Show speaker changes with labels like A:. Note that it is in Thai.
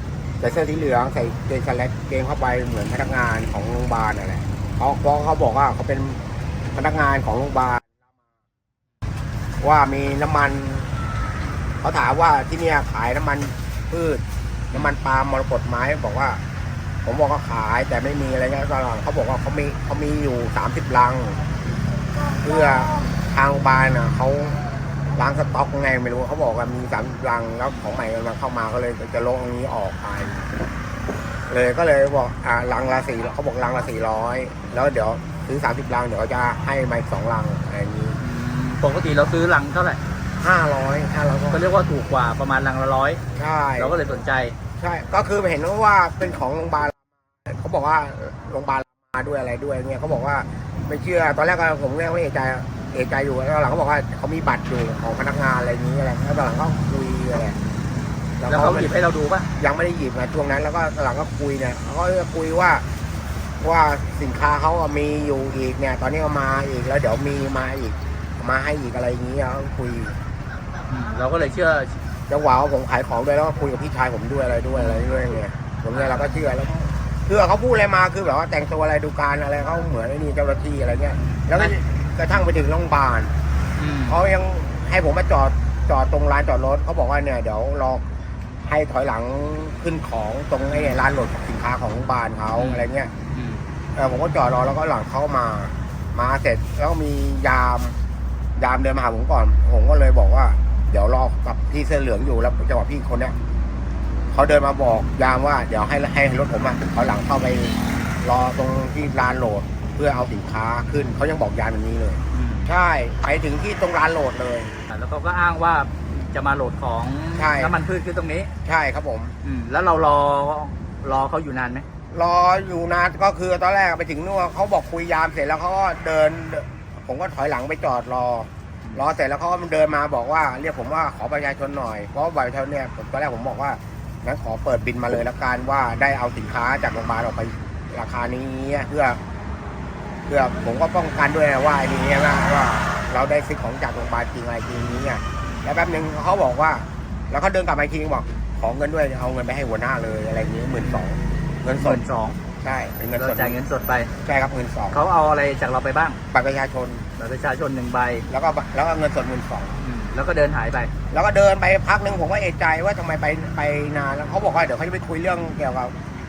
A: ใส่เสื้อสีเหลืองใส่เกงสแลกเกงเข้าไปเหมือนพนักงานของโรงพยาบาลนั่นแหละเขาเพราะเขาบอกว่าเขาเป็นพนักงานของโรงพยาบาลว่ามีน้ำมันเขาถามว่าที่เนี่ยขายน้ำมัน พืชน้ำมันปาล์มมรกตไม้บอกว่า ผมบอกว่าขายแต่ไม่มีอะไรเงี้ยตลอดเขาบอกว่าเขามีเขามีอยู่สามสิบลัง เพื่อทางโรงพยาบาลน่ะเขาล้างสต็อกไงไม่รู้เขาบอกว่ามีสามลังแล้วของใหม่กำลังเข้ามาก็เลยจะลงอันนี้ออกไปเลยก็เลยบอกอ่าลังละสี่เขาบอกลังละสี่ร้อยแล้วเดี๋ยวซื้อสามสิบลังเดี๋ยวจะให้มาอีกสองลังอะไรอย่างนี้
B: ปกติเราซื้อลังเท่าไหร่
A: ห้าร้อยห้าร้อย
B: ก็เรียกว่าถูกกว่าประมาณลังละร้อย
A: ใช่
B: เราก็เลยสนใจ
A: ใช่ก็คือเห็นว่าเป็นของโรงพยาบาลเขาบอกว่าโรงพยาบาลมาด้วยอะไรด้วยเงี้ยเขาบอกว่าไม่เชื่อตอนแรกก็ผมก็ไม่เอกใจเอกใจอยู่แล้วหลังเขาบอกว่าเขามีบัตรอยู่ของพนักงานอะไรอย่างนี้อะไรแล้วตอนหลังก็คุยอะไร
B: แล้วเขาหยิบให้เราดูป่ะ
A: ยังไม่ได้หยิบนะช่วงนั้นแล้วก็ตอนหลังก็คุยเนี่ยเขาก็จะคุยว่าว่าสินค้าเขาอะมีอยู่อีกเนี่ย ตอนนี้ก็มาอีกแล้วเดี๋ยวมีมาอีก มาให้อีกอะไรอย่างนี้แล้วก็คุย
B: อืม เราก็เลยเชื่อ
A: จังหวะว่าผมขายของด้วยแล้วก็คุยกับพี่ชายผมด้วยอะไรด้วยอะไรด้วยไงผมเนี่ยเราก็เชื่อแล้วเชื่อเขาพูดอะไรมาคือแบบว่าแต่งตัวอะไรดูการอะไรเขาเหมือนไอ้นี่เจ้าหน้าที่อะไรเงี้ยแล้วก็กระทั่งไปถึงโรงพยาบาล
B: อืม
A: เขายังให้ผมมาจอดจอดตรงลานจอดรถเขาบอกว่าเนี่ยเดี๋ยวรอให้ถอยหลังขึ้นของตรงไอ้ร้านโหลดสินค้าของโรงพยาบาลเขาอะไรเงี้ย
B: อืม
A: เออผมก็จอดรอแล้วก็หลังเขามา มาเสร็จแล้วก็มียามยามเดินมาหาผมก่อน ผมก็เลยบอกว่า เดี๋ยวรอกับพี่เสื้อเหลืองอยู่แล้วจังหวะพี่คนเนี้ยเขาเดินมาบอกยามว่าเดี๋ยวให้ให้รถผมอะเขาหลังเข้าไปรอตรงที่ลานโหลดเพื่อเอาสินค้าขึ้นเขายังบอกยามอย่างนี้เลย
B: อืม
A: ใช่ไปถึงที่ตรงลานโหลดเลย
B: อ่าแล้วเขาก็อ้างว่าจะมาโหลดของ
A: ใช่
B: น้ำมันพืชขึ้นตรงนี้
A: ใช่ครับผม
B: อืม แล้วเรารอรอเขาอยู่นานไหม
A: รออยู่นานก็คือตอนแรกไปถึงนู่นเขาบอกคุยยามเสร็จแล้วเขาก็เดิน ผมก็ถอยหลังไปจอดรอ รอเสร็จแล้วเขาก็เดินมาบอกว่าเรียกผมว่าขอประชาชนหน่อยเพราะว่าบัตรประชาชนเนี่ยผมตอนแรกผมบอกว่างั้นขอเปิดบินมาเลยละกันว่าได้เอาสินค้าจากโรงพยาบาลออกไปราคานี้เพื่อเพื่อผมก็ป้องกันด้วยนะว่าไอ้นี้นะว่าเราได้ซื้อของจากโรงพยาบาลจริงอะไรจริงนี้ไงแล้วแป๊บนึงเขาบอกว่า แล้วเขาเดินกลับมาอีกทีบอกขอเงินด้วยเอาเงินไปให้หัวหน้าเลยอะไรอย่างนี้หมื่นสองเงินส
B: ส่ว
A: ด
B: นสอง
A: ใช่เป็นเงิน
B: เรา
A: สด
B: จ่ายเงินสดไป
A: ใช่ครับเงินสอง
B: เขาเอาอะไรจากเราไปบ้าง
A: บัตรประชาชน
B: บัตรประชาชนหนึ่งใบ
A: แล้วก็แล้วก็เงินสดเงินสอง
B: อืมแล้วก็เดินหายไป
A: แล้วก็เดินไปพักหนึ่งผมก็เอะใจว่าทำไมไปไปนานแล้วเขาบอกว่าเดี๋ยวเขาจะไปคุยเรื่องเกี่ยวกับ